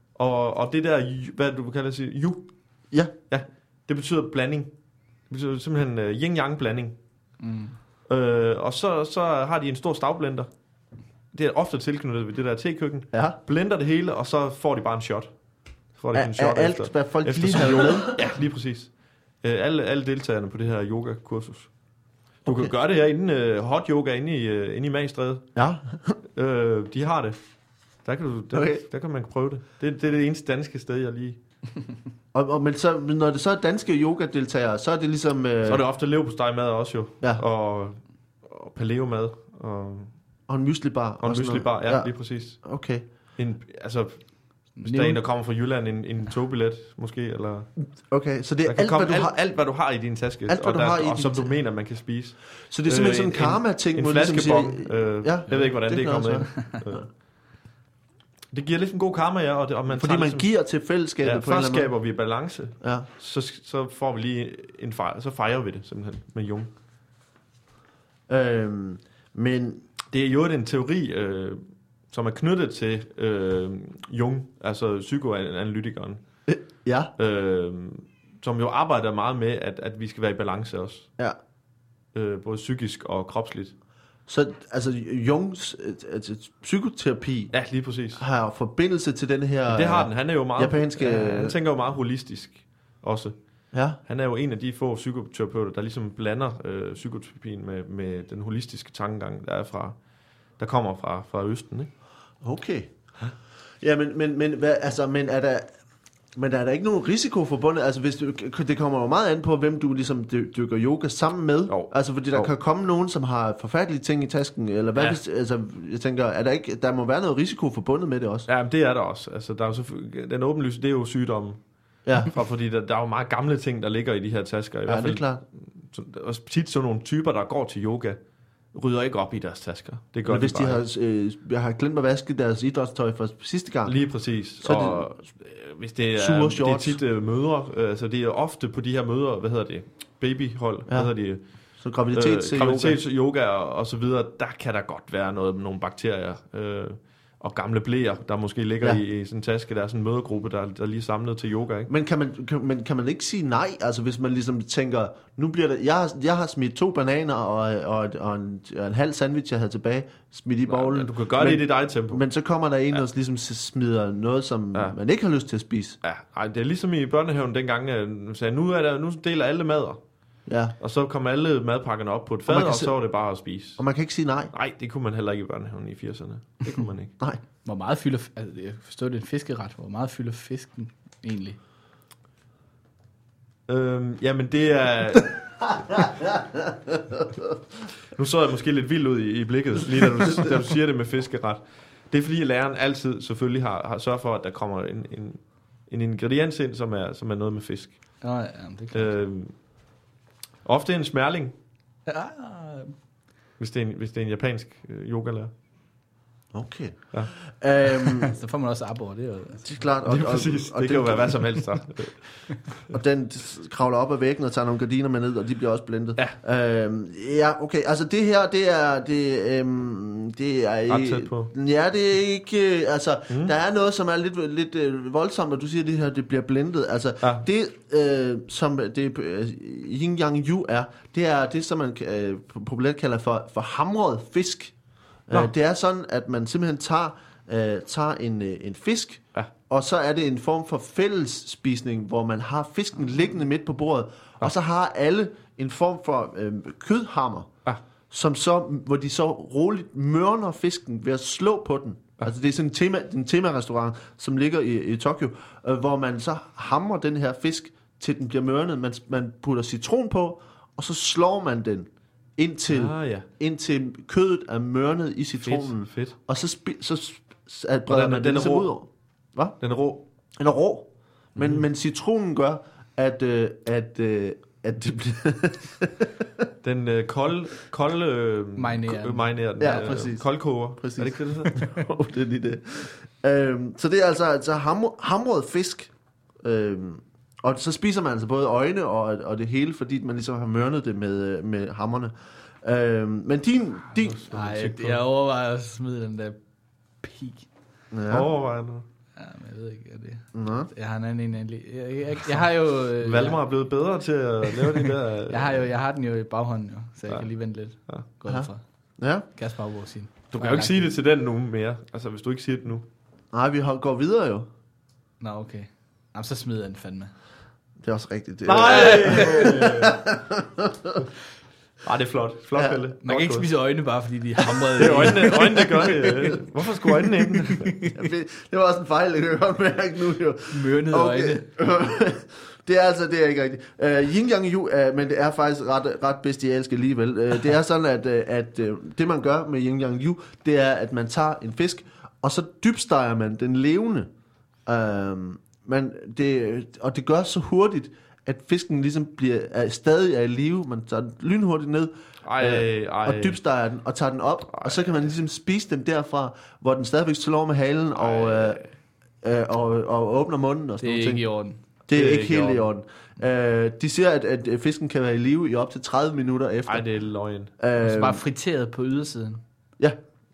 Og, og det der, hvad du kalder det, yu, Ja. det betyder blanding. Det betyder simpelthen uh, yin-yang blanding. Mm. Øh, og så, så har de en stor stavblender. Det er ofte tilknyttet ved det der tekøkken. Ja. Blender det hele, og så får de bare en shot. Så får de Er, en shot er alt, efter. hvad folk efter lige har med? Ja, lige præcis. Øh, alle, alle deltagerne på det her yoga-kursus. Du Okay. kan gøre det her inde, uh, hot yoga inde i, uh, inde i Magstræde. Ja. Øh, de har det. Der kan, du, der, Okay. der kan man prøve det. det. Det er det eneste danske sted, jeg lige... Og, og, men så, men når det så er danske yoga-deltagere, så er det ligesom... Øh, Så er det ofte leverpostejmad også jo. Ja. Og, og paleo-mad. Og, Og en myslibar. og en mysli-bar. Ja, ja, lige præcis. Okay. En, altså, hvis der er en, der kommer fra Jylland, en, en togbillet måske, eller... Okay, så det er alt, komme hvad du alt, har... alt, hvad du har i din taske. Alt, hvad og du der, har i og din som du mener, man kan spise. Så det er simpelthen Øh, sådan en en- karma-ting, En du ligesom siger- Øh, Ja, jeg ved ikke, hvordan det det, er kommet ind. Øh. Det giver lidt en god karma, ja. Og, det, og man Fordi man ligesom, giver til fællesskabet ja, på en først skaber vi balance. Ja. så, så får vi lige en fejr, så fejrer vi det simpelthen med Jung. Øhm, men Det er jo en teori, øh, som er knyttet til øh, Jung, altså psykoanalytikeren, ja, øh, som jo arbejder meget med, at, at vi skal være i balance også. ja. Øh, både psykisk og kropsligt. Så altså Jungs øh, altså, psykoterapi Ja, lige præcis. har forbindelse til den her... Det har den. Han er jo meget... japanske- Ja, han tænker jo meget holistisk også. Ja, Han er jo en af de få psykoterapeuter, der ligesom blander øh, psykoterapien med, med den holistiske tankegang, der er fra, der kommer fra, fra Østen. Ikke? okay. Ja, men, men, men, hvad, altså, men er der... Men er der ikke nogen risiko forbundet? Altså, hvis du, det kommer jo meget an på, hvem du ligesom dy- dykker yoga sammen med. Jo. Altså, fordi der Jo. kan komme nogen, som har forfærdelige ting i tasken, eller hvad Ja. hvis, altså, jeg tænker, er der ikke, der må være noget risiko forbundet med det også? Ja, men det er der også. Altså, der er jo selvfølgelig, den åbenlyse, det er jo sygdomme. Ja, For, fordi der, der er jo meget gamle ting, der ligger i de her tasker. I ja hvert det fald, er klart. Så, og tit sådan nogle typer, der går til yoga, rydder ikke op i deres tasker. Det gør Eller hvis de bare har, ikke. øh, jeg har glemt at vaske deres idrætstøj for sidste gang. Lige præcis. Så Så er det og, øh, hvis det er, sure det er shorts. tit uh, mødre, øh, altså det er ofte på de her mødre, hvad hedder det, babyhold, ja. hvad hedder det, Så graviditet øh, graviditets yoga og, og så videre, der kan der godt være noget, nogle bakterier øh, og gamle blæer, der måske ligger Ja. ja. i, i sådan en taske. Der er sådan en mødegruppe, der, der er lige samlet til yoga, ikke? Men kan, man, kan, men kan man ikke sige nej? Altså hvis man ligesom tænker, nu bliver det, jeg, har, jeg har smidt to bananer og, og, og, en, og en halv sandwich, jeg havde tilbage, smidt i bowlen. Du kan gøre men, det i dit eget tempo. Men så kommer der en, der ligesom smider noget, som Ja. man ikke har lyst til at spise. Ja, ej, det er ligesom i børnehaven dengang, øh, sagde, nu, er der, nu deler alle mader. Ja. Og så kom alle madpakkerne op på et Og fad, og, og så var det bare at spise. Og man kan ikke sige nej. Nej, det kunne man heller ikke i børnehaven i 80'erne. Det kunne man ikke. Nej. Hvor meget fylder... Altså, jeg forstår, det er en fiskeret. Hvor meget fylder fisken egentlig? Øhm, jamen det er... nu så jeg måske lidt vild ud i, i blikket, lige da du, da du siger det med fiskeret. Det er fordi læreren altid selvfølgelig har, har sørget for, at der kommer en, en, en ingrediens ind, som er, som er noget med fisk. Nå, ja, det er klart. Øhm, ofte en smærling, Ja, hvis det er en, hvis det er en japansk øh, yogalærer. Okay. Ja. Øhm, Så får man også abo, det er jo... det er klart. Og, og, præcis. og, det den, kan jo være hvad som helst. Så. og den kravler op ad væggen og tager nogle gardiner med ned, og de bliver også blindet. Ja. Øhm, ja, okay. Altså det her, det er... Det, øhm, det er Ret tæt på. Ja, det er ikke... Altså, mm. der er noget, som er lidt, lidt øh, voldsomt, og du siger, at det her det bliver blindet. Altså, Ja. det, øh, som det øh, yin yang yu er, det er det, som man øh, populært kalder for, for hamret fisk. Nå. Øh, det er sådan, at man simpelthen tager, øh, tager en, øh, en fisk, Ja. og så er det en form for fælles spisning, hvor man har fisken liggende midt på bordet, og så har alle en form for øh, kødhammer, Ja. som så, hvor de så roligt mørner fisken ved at slå på den. Ja. Altså det er sådan en tema, en tema-restaurant, som ligger i, i Tokyo, øh, hvor man så hamrer den her fisk, til den bliver mørnet. Man, man putter citron på, og så slår man den indtil, Ah, ja. indtil kødet er mørnet i citronen. Fedt, fedt. Og så, spi, så s- at breder den er- man den, den er ligesom rå? ud over. Hvad? Den er rå. Den er rå. Men, mm. men citronen gør, at, øh, at, øh, at det bliver... Den øh, kolde... kolde øh, k- marinerer den. Ja, øh, præcis. Koldkoger. Præcis. Er det ikke det, det? Jo, det er lige det. Øhm, så det er altså, altså ham, hamret fisk. Øhm, og så spiser man altså både øjne og, og det hele, fordi man ligesom har mørnet det med, øh, med hammerne. Øhm, men din... din Nej, jeg overvejer at smide den der pig. ja, Overvejende. Ja, men jeg ved ikke, hvad det er. Jeg har en anden en. Jeg, jeg, jeg, jeg har jo... øh, Valdemar er blevet bedre til at lave de der... Jeg, jeg, har jo, jeg har den jo i baghånden, jo, så jeg Ja. kan lige vente lidt. Ja. Gå Aha. fra. Ja. Kasper Auborg sin. Du kan jo ikke sige det til den nu mere. Altså, hvis du ikke siger det nu. Nej, vi har- går videre jo. Nå, okay. Jamen, så smider jeg den fandme. Det er også rigtigt. Det, Nej! Ah, det er flot. Flot, Ja. Pelle. Man Godt kan ikke spise øjne, bare fordi de hamrede Det er øjnene, øjnene gør det. Hvorfor skulle øjnene ikke? det var også en fejl, det kan jeg godt mærke nu jo. mørnede Okay. øjne. det er altså, det er ikke rigtigt. Uh, yin yang yu, uh, men det er faktisk ret, ret bestialsk alligevel. Uh, det er sådan, at, uh, at uh, det man gør med yin yang yu, det er, at man tager en fisk, og så dybsteger man den levende. Uh, man, det, og det gør så hurtigt, at fisken ligesom bliver, er, stadig er i live. Man tager den lynhurtigt ned, Ej, øh, ej. og dybsteger den, og tager den op, og så kan man ligesom spise den derfra, hvor den stadigvæk slår med halen, og, øh, øh, og, og åbner munden og sådan Det er nogle ting. ikke i orden. Det er ikke helt i orden. Uh, de siger, at, at fisken kan være i live i op til 30 minutter efter. Ej, det er løgn. Så Uh, bare friteret på ydersiden. ja,